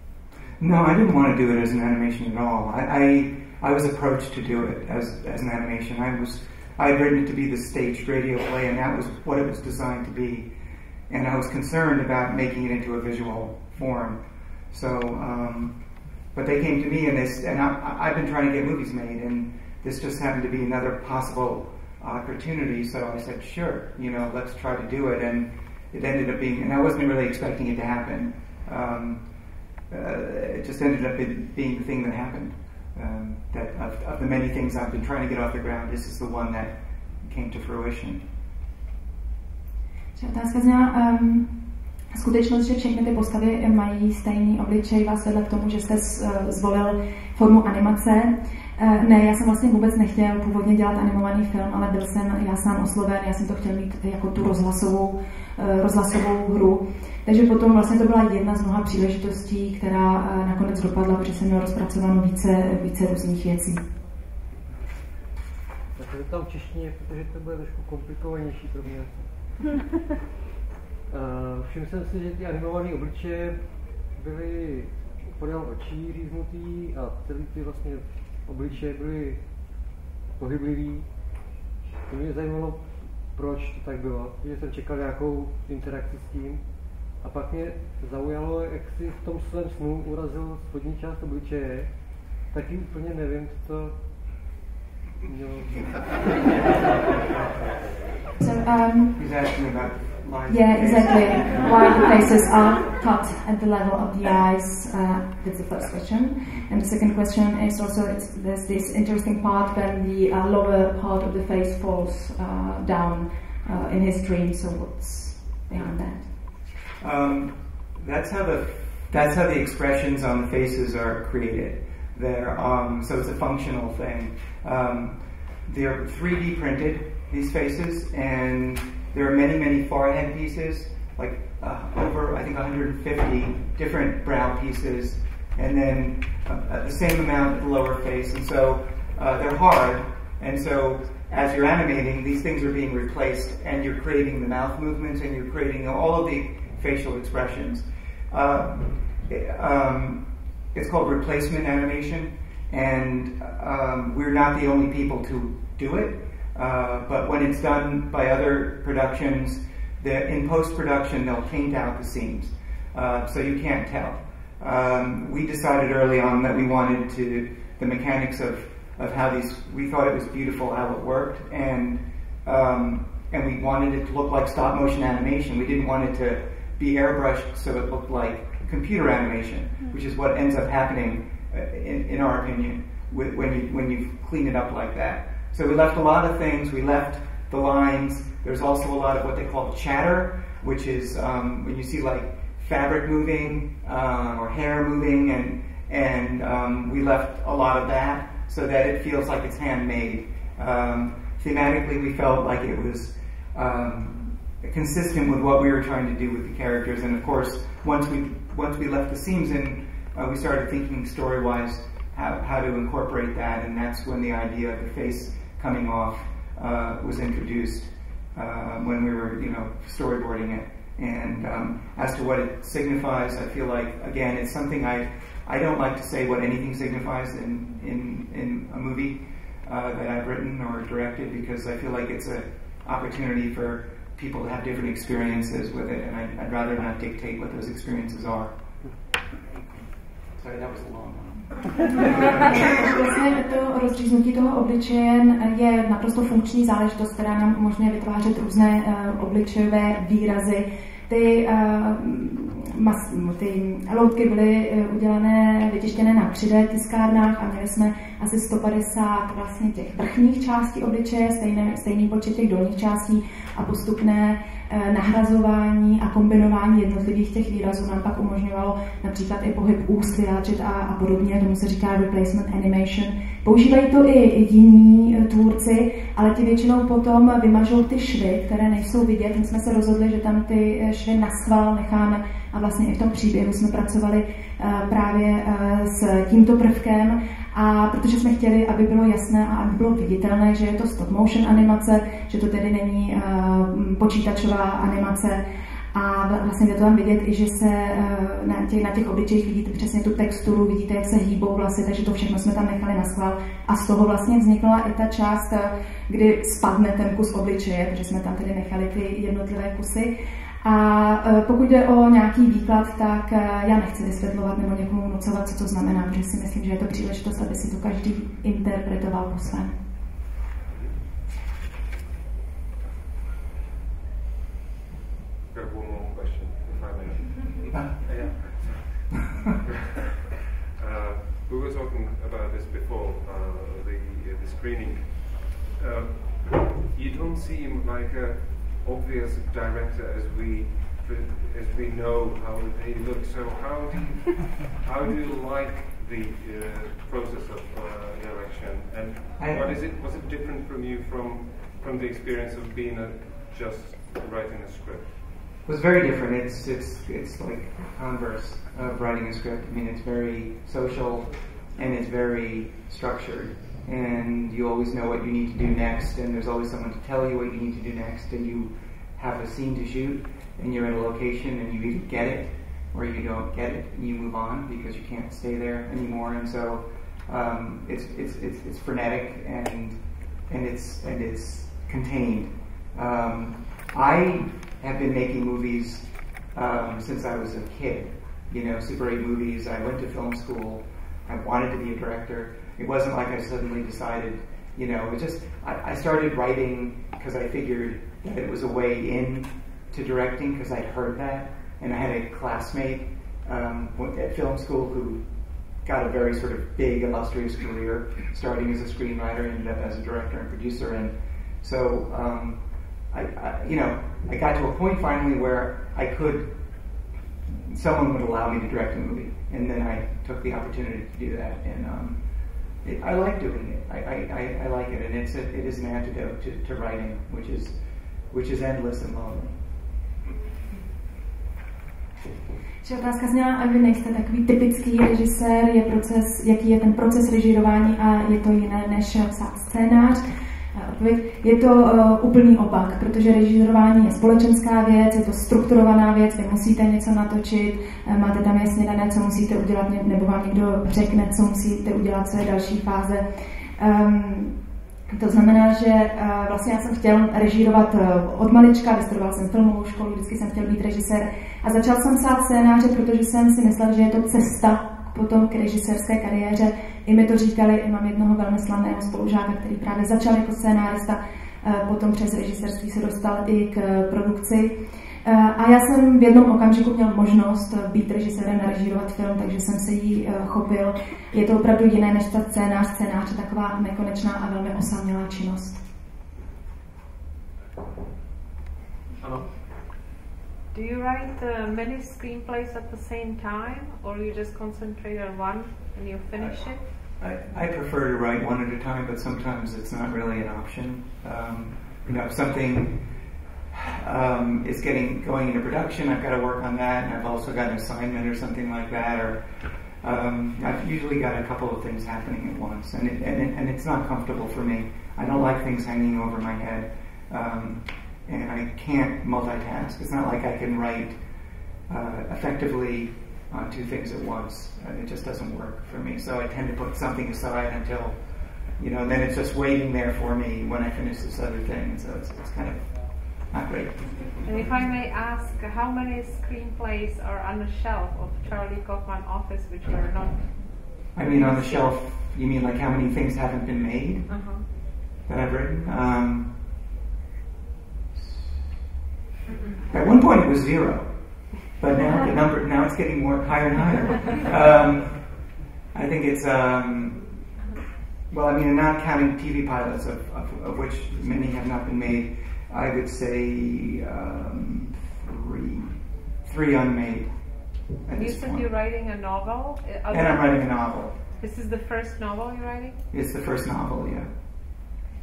No, I didn't want to do it as an animation at all. I, I, I was approached to do it as, as an animation. I was I had written it to be the staged radio play, and that was what it was designed to be. And I was concerned about making it into a visual form. So, um, but they came to me, and this, and I, I've been trying to get movies made, and this just happened to be another possible opportunity. So I said, sure, you know, let's try to do it. And it ended up being, and I wasn't really expecting it to happen. Um, uh, it just ended up being the thing that happened. Um, that of, of, the many things I've been trying to get off the ground, this is the one that came to fruition. Otázka zněla, um, skutečnost, že všechny ty postavy mají stejný obličej, vás vedle k tomu, že jste uh, zvolil formu animace. Uh, ne, já jsem vlastně vůbec nechtěl původně dělat animovaný film, ale byl jsem já sám osloven, já jsem to chtěl mít jako tu rozhlasovou, uh, rozhlasovou hru. Takže potom vlastně to byla jedna z mnoha příležitostí, která eh, nakonec dopadla, protože jsem měla rozpracováno více, více různých věcí. Tak to tam češtině, protože to bude trošku komplikovanější pro mě. Uh, všiml jsem si, že ty animované obličeje byly podél očí říznutý a celý ty vlastně obličeje byly pohyblivý. To mě zajímalo, proč to tak bylo, protože jsem čekal nějakou interakci s tím. A pak mě zaujalo, jak si v tom svém snu urazil spodní část obličeje. Taky úplně nevím, co mělo. So, um, yeah, exactly. Why the faces are cut at the level of the eyes. Uh, that's the first question. And the second question is also there's this interesting part when the uh, lower part of the face falls uh, down uh, in his dream. So what's behind that? Um, that's how the that's how the expressions on the faces are created. They're, um, so it's a functional thing. Um, they're 3D printed these faces, and there are many many forehead pieces, like uh, over I think 150 different brow pieces, and then uh, the same amount at the lower face. And so uh, they're hard, and so as you're animating, these things are being replaced, and you're creating the mouth movements, and you're creating all of the facial expressions. Uh, um, it's called replacement animation, and um, we're not the only people to do it. Uh, but when it's done by other productions, in post production, they'll paint out the seams, uh, so you can't tell. Um, we decided early on that we wanted to the mechanics of, of how these. We thought it was beautiful how it worked, and um, and we wanted it to look like stop motion animation. We didn't want it to be airbrushed so it looked like computer animation, which is what ends up happening, uh, in, in our opinion, when you when you clean it up like that. So we left a lot of things. We left the lines. There's also a lot of what they call chatter, which is um, when you see like fabric moving uh, or hair moving, and and um, we left a lot of that so that it feels like it's handmade. Um, thematically, we felt like it was um, consistent with what we were trying to do with the characters, and of course, once we once we left the seams in, uh, we started thinking story-wise how, how to incorporate that, and that's when the idea of the face coming off uh, was introduced uh, when we were, you know, storyboarding it. And um, as to what it signifies, I feel like again, it's something I I don't like to say what anything signifies in in in a movie uh, that I've written or directed because I feel like it's an opportunity for people to have different experiences with it, and I, I'd rather not dictate what those experiences are. Sorry, that was a long one. Vlastně to rozříznutí toho obličeje je naprosto funkční záležitost, která nám umožňuje vytvářet různé uh, obličejové výrazy. Ty, uh, mas, ty loutky byly uh, udělané, vytištěné na 3D tiskárnách a měli jsme asi 150 vlastně těch vrchních částí obličeje, stejné, stejný počet těch dolních částí a postupné Eh, nahrazování a kombinování jednotlivých těch výrazů nám pak umožňovalo například i pohyb úst vyjádřit a, a podobně, tomu se říká replacement animation. Používají to i jiní eh, tvůrci, ale ti většinou potom vymažou ty švy, které nejsou vidět. My jsme se rozhodli, že tam ty eh, švy na schvál necháme a vlastně i v tom příběhu jsme pracovali právě s tímto prvkem a protože jsme chtěli, aby bylo jasné a aby bylo viditelné, že je to stop motion animace, že to tedy není uh, počítačová animace, a vlastně je to tam vidět i, že se uh, na těch, na těch obličejích vidíte přesně tu texturu, vidíte, jak se hýbou vlasy, takže to všechno jsme tam nechali na schvál. A z toho vlastně vznikla i ta část, eh, kdy spadne ten kus obličeje, protože jsme tam tedy nechali ty jednotlivé kusy. A e, pokud jde o nějaký výklad, tak e, já nechci vysvětlovat nebo někomu nucovat, co to znamená, protože si myslím, že je to příležitost, aby si to každý interpretoval po svém. uh, we were talking about this before uh, the, the screening. Uh, you don't seem like a obvious director as we as we know how they look. So how do you, how do you like the uh, process of uh, direction, and I, what is it? Was it different from you from from the experience of being a, just writing a script? It was very different. It's it's it's like converse of writing a script. I mean, it's very social and it's very structured and you always know what you need to do next, and there's always someone to tell you what you need to do next, and you have a scene to shoot, and you're at a location, and you either get it or you don't get it, and you move on because you can't stay there anymore, and so um, it's, it's, it's, it's frenetic and and it's and it's contained. Um, I have been making movies um, since I was a kid. You know, Super 8 movies. I went to film school. I wanted to be a director. It wasn't like I suddenly decided, you know, it just, I, I started writing because I figured that it was a way in to directing because I'd heard that. And I had a classmate um, at film school who got a very sort of big, illustrious career, starting as a screenwriter, ended up as a director and producer. And so, um, I, I, you know, I got to a point finally where I could, someone would allow me to direct a movie. And then I took the opportunity to do that. And um, it, I like doing it. I, I, I, like it, and it's a, it is an antidote to, to writing, which is which is endless and lonely. Že otázka zněla, a vy nejste takový typický režisér, je proces, jaký je ten proces režírování a je to jiné než psát scénář. Je to uh, úplný opak, protože režírování je společenská věc, je to strukturovaná věc, vy musíte něco natočit, uh, máte tam jasně dané, co musíte udělat, nebo vám někdo řekne, co musíte udělat, co je další fáze. Um, To znamená, že uh, vlastně já jsem chtěl režírovat uh, od malička, vystudoval jsem filmovou školu, vždycky jsem chtěl být režisér a začal jsem psát scénáře, protože jsem si myslel, že je to cesta potom k režisérské kariéře. I mi to říkali, mám jednoho velmi slavného spolužáka, který právě začal jako scénárista, uh, potom přes režisérství se dostal i k produkci. Eh, a já jsem v jednom okamžiku měl možnost eh, být režisérem, režírovat film, takže jsem se jí eh, chopil. Je to opravdu jiné než ta scénář. Scénář je taková nekonečná a velmi osamělá činnost. Ano. Do you write uh, many screenplays at the same time, or you just concentrate on one and you finish it? I, I prefer to write one at a time, but sometimes it's not really an option. Um, you know, if something um, is getting going into production. I've got to work on that, and I've also got an assignment or something like that. Or um, I've usually got a couple of things happening at once, and it, and, it, and it's not comfortable for me. I don't like things hanging over my head, um, and I can't multitask. It's not like I can write uh, effectively on two things at once. Uh, it just doesn't work for me. So I tend to put something aside until, you know, and then it's just waiting there for me when I finish this other thing. So it's, it's kind of not great. And if I may ask, how many screenplays are on the shelf of Charlie Kaufman office which are not? I mean, on the shelf, you mean like how many things haven't been made Uh-huh. that I've written? Um, at one point it was zero, but now the number now it's getting more higher and higher. Um, I think it's um, well, I mean, not counting TV pilots, of, of, of which many have not been made. I would say um, three, three unmade. You said point. you're writing a novel. Uh, and I'm writing a novel. This is the first novel you're writing. It's the first novel, yeah,